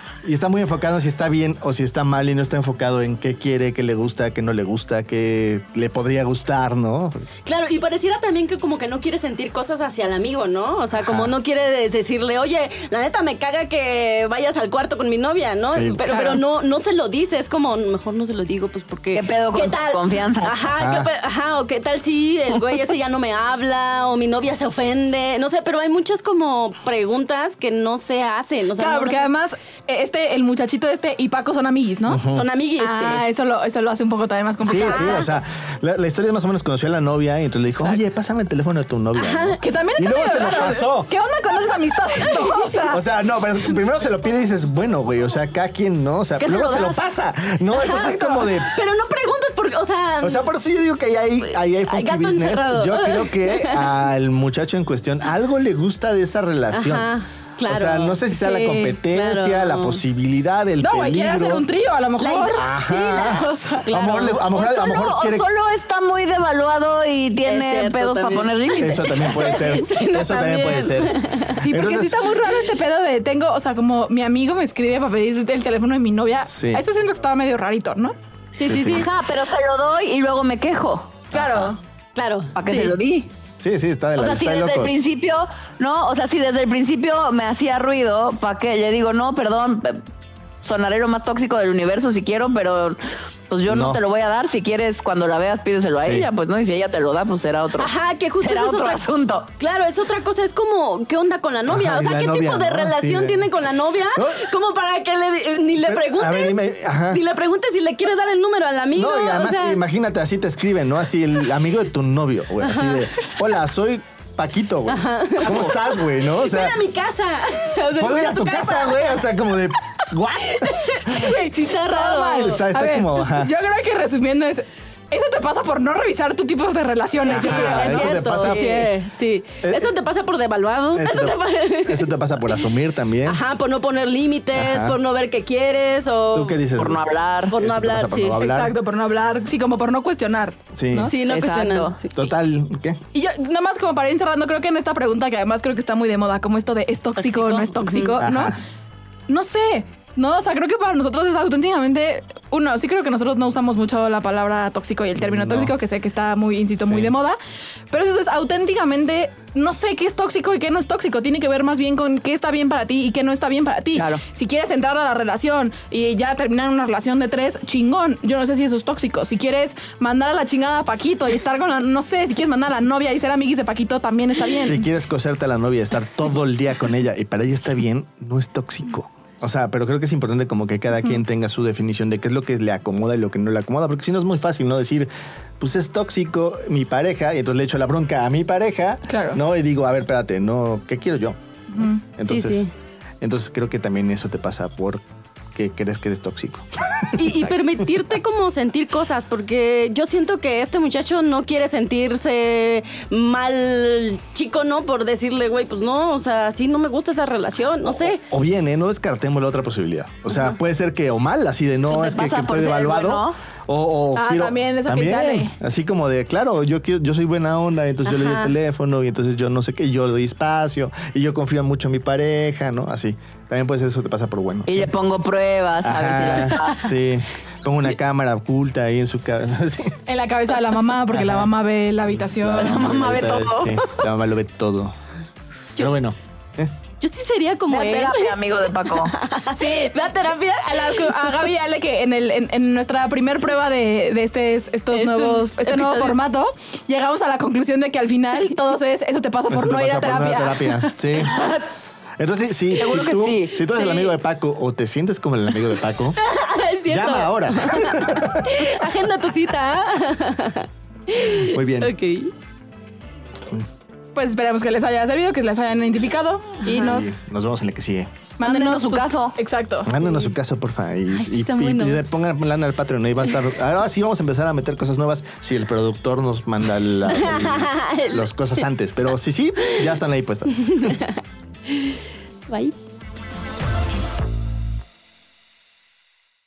Y está muy enfocado en si está bien o si está mal y no está enfocado en qué quiere, qué le gusta, qué no le gusta, qué le podría gustar, ¿no? Claro, y pareciera también que como que no quiere sentir cosas hacia el amigo, ¿no? O sea, como Ajá. no quiere de- decirle, oye, la neta me caga que vayas al cuarto con mi novia, ¿no? Sí. Claro. pero pero no, no se lo dice, es como, mejor no se lo digo, pues porque... ¿Qué pedo con tu confianza? Ajá, ¿qué Ah. pe- ajá, o qué tal si el güey ese ya no me habla, o mi novia se ofende, no sé, pero hay muchas como preguntas que no se hacen, o sea, claro, no porque nos- además, eh, este, el muchachito este y Paco son amiguis, ¿no? son amiguis. Ah, eh. eso lo, eso lo hace un poco también más Sí, complicado. sí, o sea, la, la historia es más o menos conoció a la novia y entonces le dijo, oye, pásame el teléfono de tu novia. ¿no? Ah, Que también Y está luego medio se lo raro. ¿eh? pasó. ¿Qué onda con esas amistades? no? O sea, O sea, no, pero primero se lo pide y dices, bueno, güey, o sea, acá quien no, o sea, ¿Qué se luego lo se lo das? pasa. No, entonces es como de. Pero no preguntas porque, o sea, O sea, por eso yo digo que ahí hay, ahí hay funky gato business. encerrado. Yo creo que al muchacho en cuestión algo le gusta de esa relación. Ajá, claro. O sea, no sé si sea la Sí, competencia, claro. la posibilidad, el no, güey, quiere peligro. Ah. hacer un trío, a lo la mejor. idea- sí, Ajá. la- o sea, A lo mejor, le- a lo O mejor- a lo solo, mejor o quiere. solo está muy devaluado y tiene cierto, pedos también. para poner límites. Eso también puede ser. Sí, no, eso también puede ser. Sí, porque Entonces- sí está muy raro este pedo de tengo, o sea, como mi amigo me escribe para pedir el teléfono de mi novia. Sí. Eso siento que estaba medio rarito, ¿no? sí, sí, Sí, sí, sí. Ajá, pero se lo doy y luego me quejo. Claro. claro. ¿Para qué sí. se lo di? Sí, sí, está de O la sea, si está de desde el locos. principio, no, o sea, si desde el principio me hacía ruido, ¿para qué? Le digo, no, perdón, pe- sonaré lo más tóxico del universo si quiero, pero pues yo no, No. te lo voy a dar. Si quieres, cuando la veas, pídeselo a Sí. ella, pues no, y si ella te lo da, pues será otro. Ajá, que justo será eso es otro otra- asunto. Claro, es otra cosa, es como, ¿qué onda con la novia? Ajá, o y sea, la ¿qué tipo novia, de ¿no? relación Sí, tiene de- con la novia? ¿No? Como para que le, eh, ni le Pero, a preguntes, ver, dime, ajá. ni le preguntes si le quiere dar el número al amigo. No, y además, o sea, imagínate, así te escriben, ¿no? Así el amigo de tu novio, güey. Así de, hola, soy Paquito, güey. ¿Cómo estás, güey? ¿No? O ven sea, a mi casa. O sea, puedo ven ir a tu casa, güey. O sea, como de, ¿what? Sí, está raro. Está- está A ver, como, ajá. Yo creo que resumiendo es. Eso te pasa por no revisar tu tipo de relaciones. Sí, yo creo. Ajá, es eso te cierto. pasa- sí, sí. Eh, eso te pasa por devaluado. Eso eso te te, pasa. eso te pasa por asumir también. Ajá, por no poner límites, Ajá. por no ver qué quieres o ¿Tú qué dices? Por no güey? hablar. por no Eso te hablar, pasa por sí. no hablar. Exacto, por no hablar. Sí, como por no cuestionar. Sí. ¿no? Sí, no Exacto. cuestionar. sí. Total, ¿qué? Y yo, nada más como para ir cerrando, creo que en esta pregunta, que además creo que está muy de moda, como esto de es tóxico o no es tóxico, Ujú. ¿no? Ajá. No sé. No, o sea, creo que para nosotros es auténticamente. Uno, sí creo que nosotros no usamos mucho la palabra tóxico y el término No. tóxico, que sé que está muy, insisto, muy Sí. de moda. Pero eso es auténticamente. No sé qué es tóxico y qué no es tóxico. Tiene que ver más bien con qué está bien para ti y qué no está bien para ti. Claro. Si quieres entrar a la relación y ya terminar una relación de tres, chingón. Yo no sé si eso es tóxico. Si quieres mandar a la chingada a Paquito y estar con la. No sé, si quieres mandar a la novia y ser amiguis de Paquito, también está bien. Si quieres coserte a la novia, estar todo el día con ella y para ella está bien, no es tóxico. O sea, pero creo que es importante como que cada quien tenga su definición de qué es lo que le acomoda y lo que no le acomoda, porque si no es muy fácil, ¿no? Decir, pues es tóxico mi pareja, y entonces le echo la bronca a mi pareja, Claro. ¿no? Y digo, a ver, espérate, no, ¿qué quiero yo? Entonces, sí. entonces creo que también eso te pasa por que crees que eres tóxico. Y, y permitirte como sentir cosas, porque yo siento que este muchacho no quiere sentirse mal chico, ¿no? Por decirle, güey, pues no, o sea, sí, no me gusta esa relación, no sé. O bien, ¿eh? No descartemos la otra posibilidad. O sea, puede ser que o mal, así de Eso no, te es que, pasa que por estoy ser devaluado. bueno. O, o Ah, quiero- también, eso también, pensarle. Así como de, claro, yo quiero, yo soy buena onda, entonces yo le doy Ajá. el teléfono y entonces yo no sé qué, y yo le doy espacio y yo confío mucho en mi pareja, ¿no? Así. También puede ser eso te pasa por bueno. Y le pongo pruebas, a ver si las Ajá, pasa. sí. Pongo una cámara oculta ahí en su cabeza. sí. En la cabeza de la mamá, porque la Ajá. mamá ve la habitación. mamá ve ahorita, todo. sí, la mamá lo ve todo. Pero bueno. ¿eh? Yo sí sería como Ve a él. terapia, amigo de Paco. Sí, la terapia a, la- a Gaby y Ale que en, el, en, en nuestra primer prueba de, de este, estos Este nuevos, este nuevo episodio. formato, llegamos a la conclusión de que al final todos es eso te pasa por Eso no te ir a pasa por terapia. no ir a terapia, Sí. Entonces, sí, Seguro si, que tú, sí. si tú eres el Sí. amigo de Paco o te sientes como el amigo de Paco, Es cierto. llama ahora. Agenda tu cita. Muy bien. ok. Pues esperemos que les haya servido, que les hayan identificado y nos Y nos vemos en la que sigue. Mándenos su sus- caso. Exacto. Mándenos su caso, porfa. Y, Ay, sí y- están y- buenos. y le pongan lana al Patreon. Ahí va a estar. Ahora sí vamos a empezar a meter cosas nuevas si el productor nos manda la- el- las cosas antes. Pero sí, sí, ya están ahí puestas. Bye.